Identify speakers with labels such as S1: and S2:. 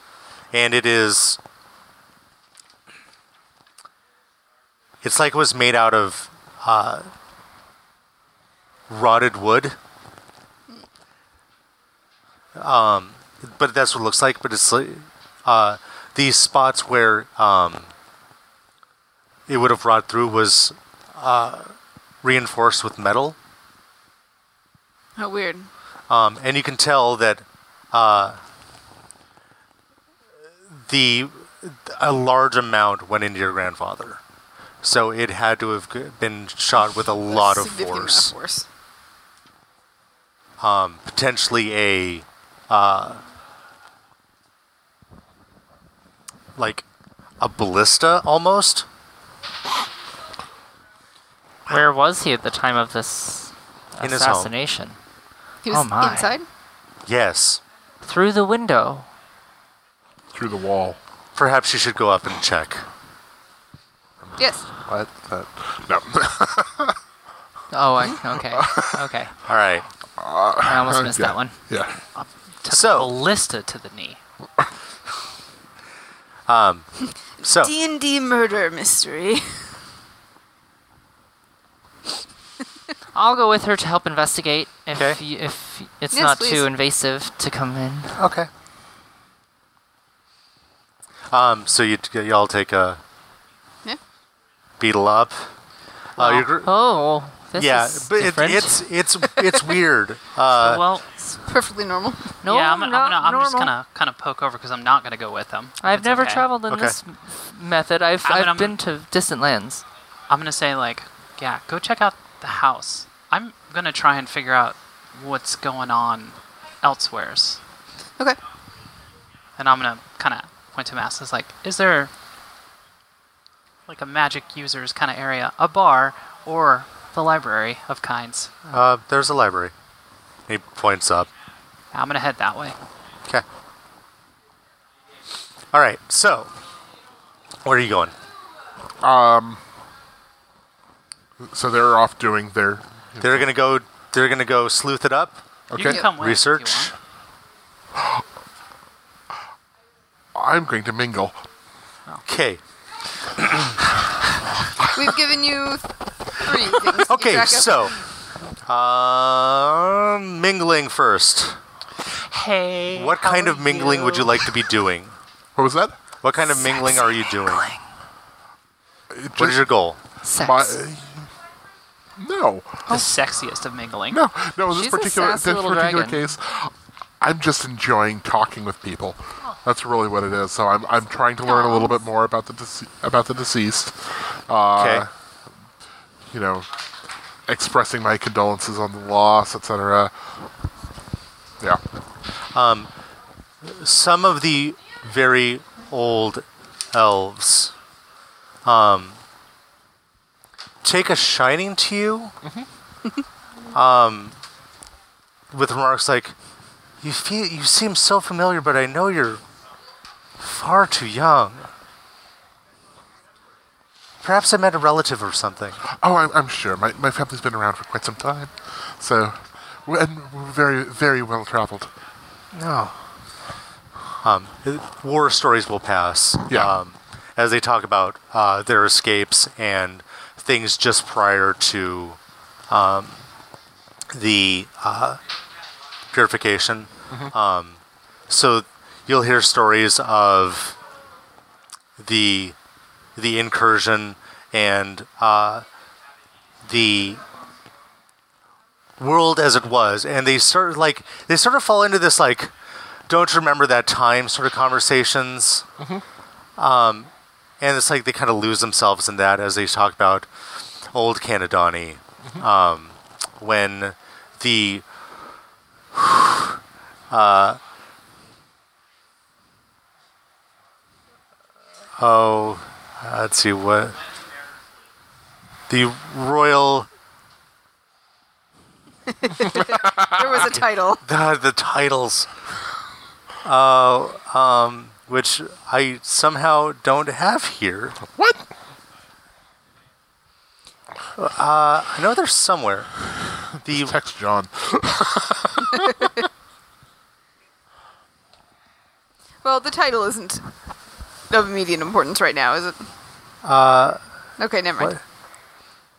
S1: and it is. It's like it was made out of uh, rotted wood. Um, Um, but that's what it looks like. But it's like, uh, these spots where um, it would have rot through was uh, reinforced with metal.
S2: How weird.
S1: Um, and you can tell that uh, the a large amount went into your grandfather, so it had to have g- been shot with a lot of
S2: Significant amount
S1: force,
S2: force.
S1: potentially a uh, like a ballista almost.
S3: Where was he at the time of this
S1: In his home.
S3: assassination?
S2: He
S3: Oh
S2: was
S3: my.
S2: inside.
S1: Yes,
S3: Through the window.
S4: through the wall.
S1: perhaps you should go up and check.
S2: Yes.
S4: What? That, no.
S3: Oh, I, okay, okay.
S1: All right.
S3: I almost missed
S4: Yeah.
S3: that one.
S4: yeah.
S1: So
S5: Ballista to the knee.
S1: so
S2: D and D murder mystery.
S3: I'll go with her to help investigate if
S1: Okay.
S3: you, if it's
S2: Yes,
S3: not
S2: please.
S3: too invasive to come in.
S1: Okay. Um, so you y'all take a
S2: Yeah.
S1: beetle up. Uh, your gr-
S3: Oh, this
S1: yeah,
S3: is
S1: but it,
S3: different.
S1: it's it's it's weird. Uh,
S5: well,
S2: It's perfectly normal.
S3: no,
S5: yeah, I'm, gonna- I'm,
S3: not
S5: gonna, I'm just
S3: normal.
S5: gonna kind of poke over because I'm not gonna go with them. if
S3: I've
S5: it's
S3: never
S5: okay.
S3: traveled in
S1: Okay.
S3: this m- method. I've
S5: I'm
S3: I've
S5: gonna-
S3: been to distant lands.
S5: I'm gonna say like, yeah, go check out the house. I'm gonna try and figure out what's going on elsewheres,
S2: Okay.
S5: and I'm gonna kind of point to masses like, is there like a magic users kind of area, a bar, or the library of kinds?
S1: uh, there's a library. He points up.
S5: I'm gonna head that way.
S1: Okay. All right. So, where are you going?
S4: So they're off doing their.
S1: They're gonna go. They're gonna go sleuth it up.
S5: You
S4: Okay.
S5: can come with if you
S1: Research.
S5: want.
S4: I'm going to mingle.
S1: Okay.
S2: We've given you three things. to keep
S1: Okay.
S2: track of.
S1: So, uh, mingling first.
S5: Hey.
S1: What
S5: how
S1: kind
S5: are
S1: of mingling would you like to be doing?
S4: What was that?
S1: What kind of mingling are you doing? What
S4: It
S1: is
S4: just-
S1: your goal?
S3: Sex.
S4: my- no.
S5: The sexiest of mingling.
S4: No, no. In this
S3: She's a
S4: particular this
S3: sassy little
S4: particular
S3: dragon.
S4: case, I'm just enjoying talking with people. That's really what it is. So I'm, I'm trying to learn a little bit more about the dece- about the deceased.
S1: Okay.
S4: You know, expressing my condolences on the loss, etc. Yeah.
S1: Some of the very old elves um, take a shining to you um, with remarks like, you, feel, you seem so familiar, but I know you're far too young. Perhaps I met a relative or something.
S4: Oh, I'm, I'm sure. My my family's been around for quite some time, so we- and we're very very well traveled.
S1: No. Um, war stories will pass.
S4: Yeah.
S1: Um, as they talk about uh, their escapes and things just prior to um, the uh, purification. Um, so you'll hear stories of the the incursion and uh, the world as it was, and they sort of like they sort of fall into this like don't remember that time sort of conversations. Um, and it's like they kind of lose themselves in that as they talk about old Canadani, um, when the uh, oh, let's see what the royal
S2: there was a title.
S1: God, the titles. Oh, Uh, um, which I somehow don't have here.
S4: What?
S1: Uh, I know they're somewhere. The
S4: Text John.
S2: Well, the title isn't of immediate importance right now, is it? Uh. Okay, never mind.
S1: what?